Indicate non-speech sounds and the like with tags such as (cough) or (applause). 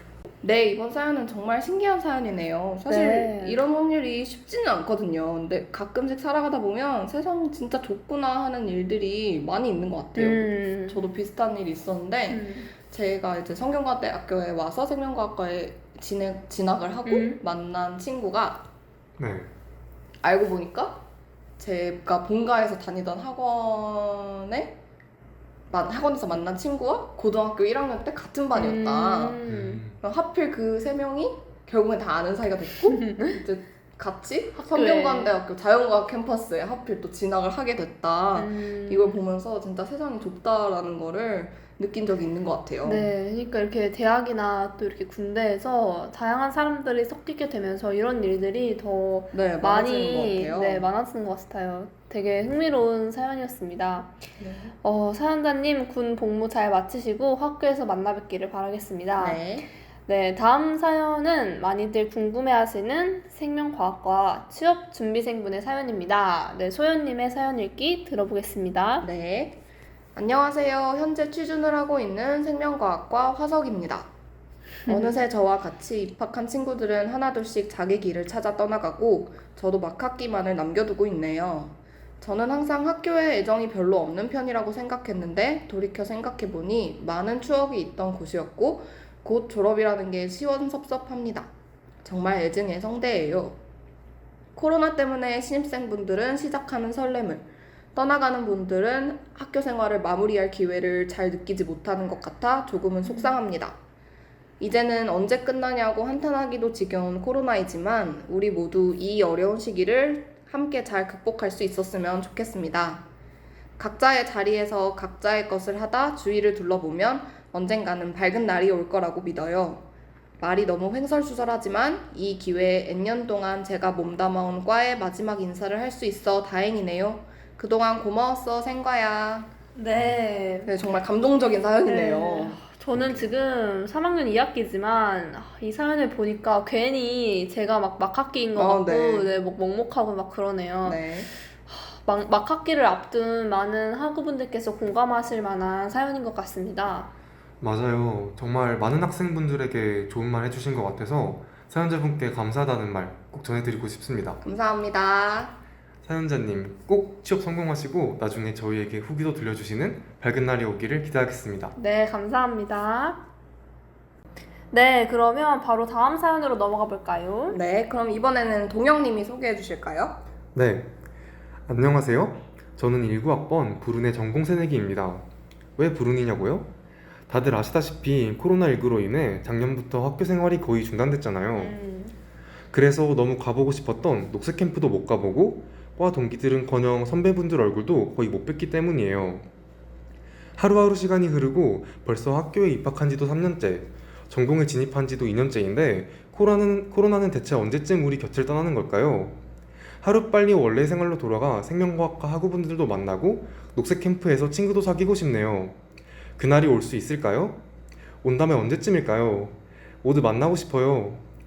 네, 이번 사연은 정말 신기한 사연이네요. 사실 네. 이런 확률이 쉽지는 않거든요. 근데 가끔씩 살아가다 보면 세상이 진짜 좁구나 하는 일들이 많이 있는 것 같아요. 음. 저도 비슷한 일이 있었는데 음. 제가 이제 성균관대학교에 와서 생명과학과에 진학, 진학을 하고 음. 만난 친구가 네. 알고 보니까 제가 본가에서 다니던 학원에 만- 학원에서 만난 친구와 고등학교 1학년 때 같은 반이었다. 음. 그럼 하필 그 세 명이 결국엔 다 아는 사이가 됐고 (laughs) 이제 같이. 성균관대학교 자연과학 캠퍼스에 하필 또 진학을 하게 됐다. 음. 이걸 보면서 진짜 세상이 좁다라는 거를 느낀 적이 있는 것 같아요. 네, 그러니까 이렇게 대학이나 또 이렇게 군대에서 다양한 사람들이 섞이게 되면서 이런 일들이 더 네, 많이. 네, 많아지는 것 같아요. 되게 흥미로운 사연이었습니다. 네. 어, 사연자님 군 복무 잘 마치시고 학교에서 만나 뵙기를 바라겠습니다. 네. 네, 다음 사연은 많이들 궁금해하시는 생명과학과 취업 준비생분의 사연입니다. 네, 소연님의 사연 읽기 들어보겠습니다. 네. 안녕하세요. 현재 취준을 하고 있는 생명과학과 화석입니다. 어느새 저와 같이 입학한 친구들은 하나둘씩 자기 길을 찾아 떠나가고 저도 막 학기만을 남겨두고 있네요. 저는 항상 학교에 애정이 별로 없는 편이라고 생각했는데 돌이켜 생각해보니 많은 추억이 있던 곳이었고 곧 졸업이라는 게 시원섭섭합니다. 정말 애증의 성대예요. 코로나 때문에 신입생분들은 시작하는 설렘을 떠나가는 분들은 학교 생활을 마무리할 기회를 잘 느끼지 못하는 것 같아 조금은 속상합니다. 이제는 언제 끝나냐고 한탄하기도 지겨운 코로나이지만 우리 모두 이 어려운 시기를 함께 잘 극복할 수 있었으면 좋겠습니다. 각자의 자리에서 각자의 것을 하다 주위를 둘러보면 언젠가는 밝은 날이 올 거라고 믿어요. 말이 너무 횡설수설하지만 이 기회에 N년 동안 제가 몸담아온 과의 마지막 인사를 할 수 있어 다행이네요. 그동안 고마웠어, 생과야. 네. 네, 정말 감동적인 사연이네요. 네. 저는 지금 3학년 2학기지만 이 사연을 보니까 괜히 제가 막 막학기인 것 아, 같고 네. 네, 막 먹먹하고 막 그러네요. 네. 막, 막학기를 앞둔 많은 학우분들께서 공감하실 만한 사연인 것 같습니다. 맞아요. 정말 많은 학생분들에게 좋은 말 해주신 것 같아서 사연자분께 감사하다는 말 꼭 전해드리고 싶습니다. 감사합니다. 사연자님 꼭 취업 성공하시고 나중에 저희에게 후기도 들려주시는 밝은 날이 오기를 기대하겠습니다. 네, 감사합니다. 네, 그러면 바로 다음 사연으로 넘어가 볼까요? 네, 그럼 이번에는 동영님이 소개해 주실까요? 네. 안녕하세요. 저는 19학번 불운의 전공 새내기입니다. 왜 불운이냐고요? 다들 아시다시피 코로나19로 인해 작년부터 학교 생활이 거의 중단됐잖아요. 음, 그래서 너무 가보고 싶었던 녹색 캠프도 못 가보고 과 동기들은커녕 선배분들 얼굴도 거의 못 뵀기 때문이에요. 하루하루 시간이 흐르고 벌써 학교에 입학한 지도 3년째, 전공에 진입한 지도 2년째인데 코로나는, 코로나는 대체 언제쯤 우리 곁을 떠나는 걸까요? 하루빨리 원래 생활로 돌아가 생명과학과 학우분들도 만나고 녹색 캠프에서 친구도 사귀고 싶네요. 그날이 올 수 있을까요? 온다면 언제쯤일까요? 모두 만나고 싶어요.